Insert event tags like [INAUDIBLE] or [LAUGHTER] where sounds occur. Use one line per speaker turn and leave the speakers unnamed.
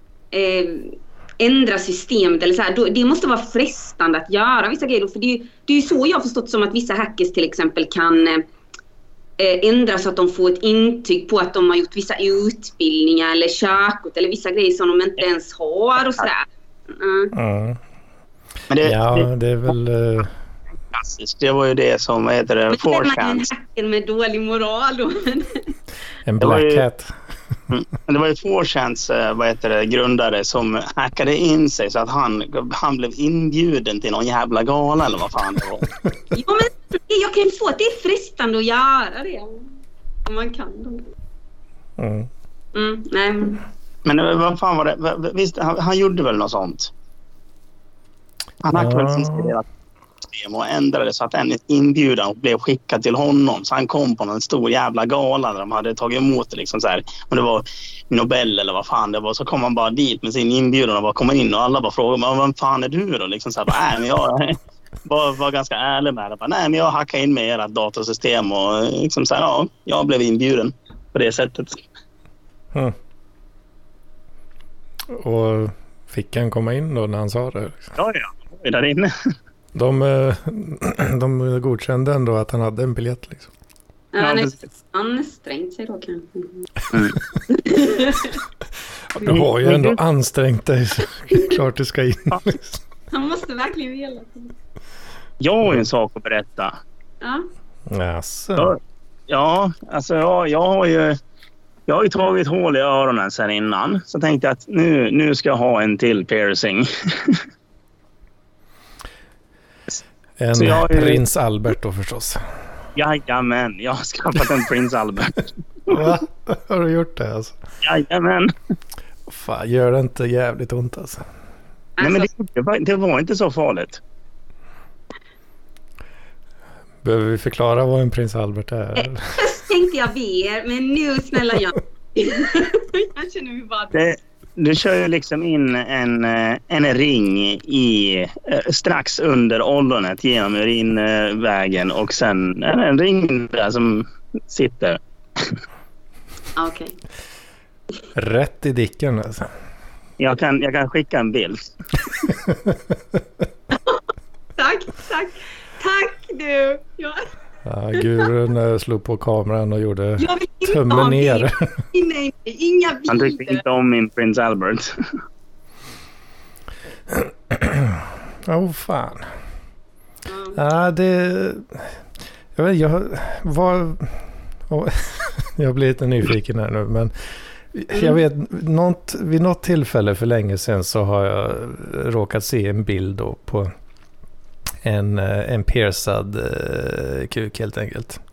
eh, ändra systemet eller så här, då, det måste vara frestande att göra vissa grejer. För det är, ju, det är ju så jag har förstått som att vissa hackers till exempel kan eh, ändra så att de får ett intyg på att de har gjort vissa utbildningar eller körkort eller vissa grejer som de inte ens har och sådär. Mm.
Mm.
Men det,
Ja,
det
är väl... eh,
klassiskt. Det var ju det som, vad heter det,
Men då är man ju en
Forchance.
hacker med dålig moral då.
En black hat.
Mm. Men det var ju Forchance, eh, vad heter det, grundare som hackade in sig så att han, han blev inbjuden till någon jävla gala eller vad fan det var. [LAUGHS]
Ja, men jag kan ju få att det är frestande att göra det. Om man kan.
Mm.
Mm, nej. men-
eh, vad fan var det? Visst, han, han gjorde väl något sånt? Han hackade
Ja.
väl sin system och ändrade så att en inbjudan blev skickad till honom. Så han kom på någon stor jävla gala där de hade tagit emot det. Liksom så här. Om det var Nobel eller vad fan det var. Så kom han bara dit med sin inbjudan och bara kom in och alla bara frågade men vem fan är du då? Liksom så här, bara, men jag [LAUGHS] var, var ganska ärlig med det. Bara, Nej, men jag hackade in med ert datasystem och liksom så här, ja, jag blev inbjuden på det sättet.
Mm. Och fick han komma in då när han sa det?
Ja, ja. Jag var där inne.
De, eh, [CLEARS THROAT] de godkände ändå att han hade en biljett liksom.
Ja, han är
precis.
ansträngt sig då kanske. [LAUGHS]
Du har ju ändå ansträngt dig så [LAUGHS] klart du ska in. Liksom.
Han måste verkligen vilja.
Jag har ju en sak att berätta.
Ja.
Jaså?
Ja, ja alltså jag, jag har ju... Jag har ju tagit hål i öronen sen innan. Så tänkte jag att nu, nu ska jag ha en till piercing. [LAUGHS]
En
Så jag
prins Albert då förstås.
Jajamän, jag har skaffat en Prince Albert.
Va? Har du gjort det alltså?
Jajamän.
Fan, gör det inte jävligt ont alltså?
Nej, men
Alltså,
det, det, var, det var inte så farligt.
Behöver vi förklara vad en prins Albert är?
Först tänkte jag be er, men nu snälla jag. jag känner mig bara...
Det, du kör ju liksom in en, eh, en ring i, eh, strax under ollonet genom urinvägen och sen en, en ring där som sitter.
Okej.
Rätt i dicken alltså.
Jag kan, jag kan skicka en bild. [LAUGHS]
Tack, tack. Tack du. Jag,
Ja, gurun eh, slog på kameran och gjorde tummen ner.
bild. Nej, nej, inga
Han tyckte inte om min Prince Albert. [CLEARS THROAT]
Åh oh, fan.
Ja.
Ja, det... Jag vet jag var... [LAUGHS] Jag blir lite nyfiken här nu, men... Jag vet, något, vid något tillfälle för länge sedan så har jag råkat se en bild då på en, eh, en piercad eh, kuk helt enkelt.